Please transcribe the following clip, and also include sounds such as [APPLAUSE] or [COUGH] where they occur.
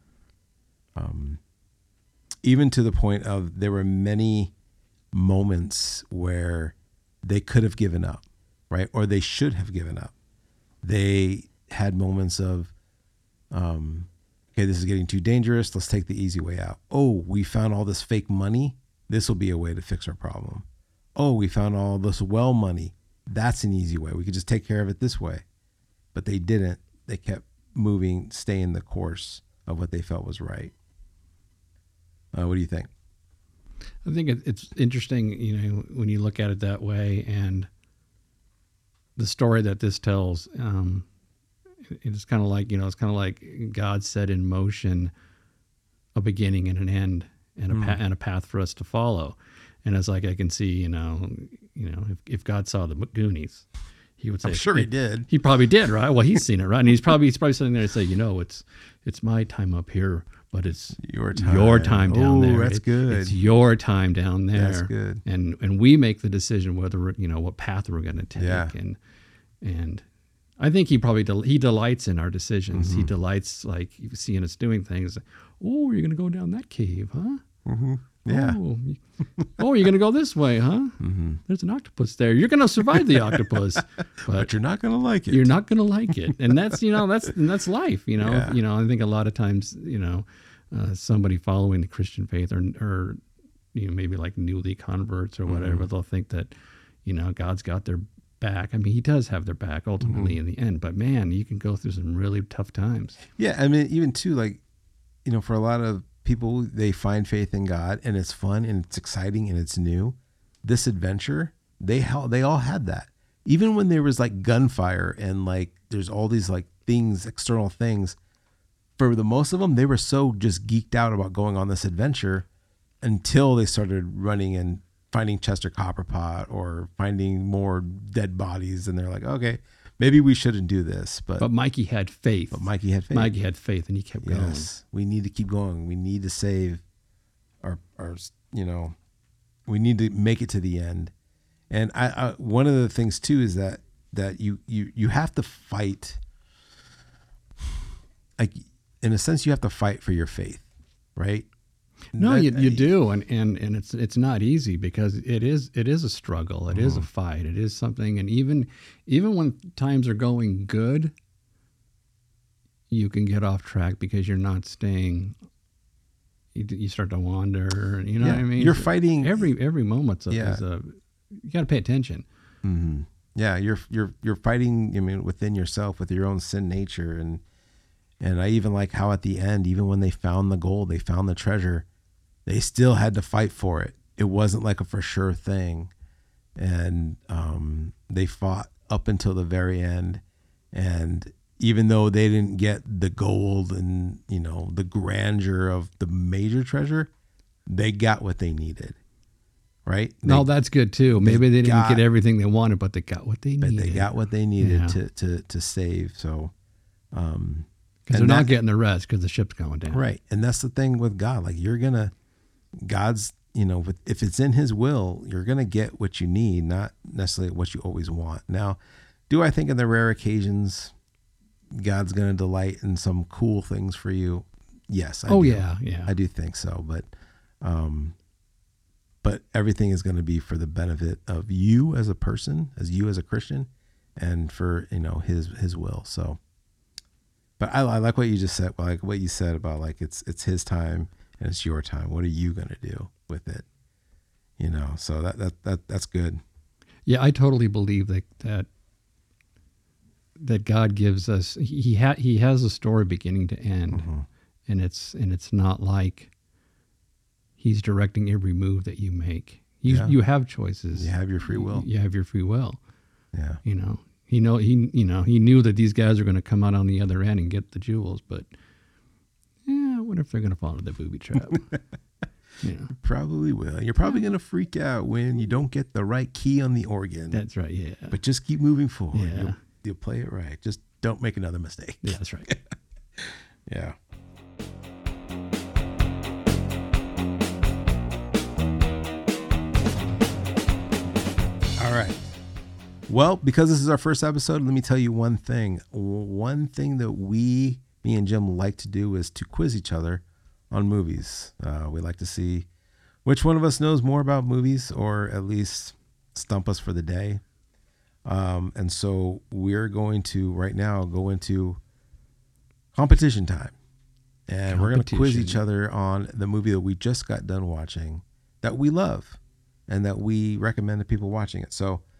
Um, even to the point of there were many moments where they could have given up, right? Or they should have given up. They had moments of, um, okay, this is getting too dangerous. Let's take the easy way out. Oh, we found all this fake money. This will be a way to fix our problem. Oh, we found all this well money. That's an easy way. We could just take care of it this way. But they didn't. They kept moving, staying the course of what they felt was right. Uh, what do you think? I think it, it's interesting, you know, when you look at it that way, and the story that this tells, um, it- it's kind of like you know, it's kind of like God set in motion a beginning and an end, and a Hmm. pa- and a path for us to follow. And it's like I can see, you know, you know, if, if God saw the Goonies, he would say, I'm sure he did. he probably did, right? Well, he's seen it, right? And he's probably he's probably sitting there and say, you know, it's it's my time up here, but it's Your time. your time down Oh, there. that's It- good. It's your time down there. That's good. And and we make the decision whether we're- you know what path we're going to take. Yeah. And and I think he probably del- he delights in our decisions. Mm-hmm. He delights like seeing us doing things. Oh, you're going to go down that cave, huh? Mm-hmm. Yeah. Oh, you- oh, you're going to go this way, huh? Mm-hmm. There's an octopus there. You're going to survive [LAUGHS] the octopus, but But you're not going to like it. you're not going to like it and that's you know that's and that's life you know Yeah. you know i think a lot of times you know uh, somebody following the christian faith or or you know maybe like newly converts or Mm-hmm. whatever they'll think that you know god's got their back i mean he does have their back ultimately Mm-hmm. in the end but man you can go through some really tough times Yeah, I mean, even too, like, you know, for a lot of people, they find faith in God, and it's fun, and it's exciting, and it's new. This adventure, they held, they all had that. Even when there was like gunfire and like there's all these like things, external things. For the most of them, they were so just geeked out about going on this adventure until they started running and finding Chester Copperpot or finding more dead bodies, and they're like, okay, maybe we shouldn't do this. But, but mikey had faith Mikey had faith. mikey had faith and he kept going Yes, we need to keep going. We need to save our our you know, we need to make it to the end. And I, I one of the things too is that that you you you have to fight. Like in a sense, you have to fight for your faith, right? No, That- you, you do, and, and and it's it's not easy because it is it is a struggle. It is Mm-hmm. a fight. It is something, and even even when times are going good, you can get off track because you're not staying. You, d- you start to wander. You know yeah, what I mean? You're fighting every every moment's a, Yeah. is a you got to pay attention. Mhm. Yeah, you're you're you're fighting. I mean, within yourself with your own sin nature, and and I even like how at the end, even when they found the gold, they found the treasure, they still had to fight for it. It wasn't like a for sure thing, and um, they fought up until the very end. And even though they didn't get the gold and you know the grandeur of the major treasure, they got what they needed. Right? no, that's good too. Maybe they didn't got- get everything they wanted, but they got what they but needed. they got what they needed Yeah. to, to to save. So, um, because they're and not that- getting the rest because the ship's going down. right, and that's the thing with God. Like you're gonna, God's, you know, with, if it's in His will, you're gonna get what you need, not necessarily what you always want. Now, do I think in the rare occasions, God's gonna delight in some cool things for you? Yes. I Oh do. yeah, yeah. I do think so, but um but everything is going to be for the benefit of you as a person, as you as a Christian, and for, you know, his his will. So but I, I like what you just said, like what you said about like it's it's his time and it's your time. What are you going to do with it? You know, so that that, that that's good. Yeah, I totally believe that that that God gives us he he ha, he has a story beginning to end, Mm-hmm. and it's and it's not like He's directing every move that you make. You Yeah. you have choices. You have your free will. You have your free will. Yeah. You know he know he you know he knew that these guys are going to come out on the other end and get the jewels, but yeah, I wonder if they're going to fall into the booby [LAUGHS] trap. yeah, Probably will. You're probably going to freak out when you don't get the right key on the organ. that's right. Yeah. but just keep moving forward. Yeah. You'll, you'll play it right. Just Don't make another mistake. Yeah, that's right. Yeah. All right. Well, because this is our first episode, let me tell you one thing. One thing that we, me and Jim, like to do is to quiz each other on movies. Uh, we like to see which one of us knows more about movies or at least stump us for the day. Um, and so we're going to right now go into competition time. And we're going to quiz Competition. each other on the movie that we just got done watching that we love and that we recommend to people watching it. So,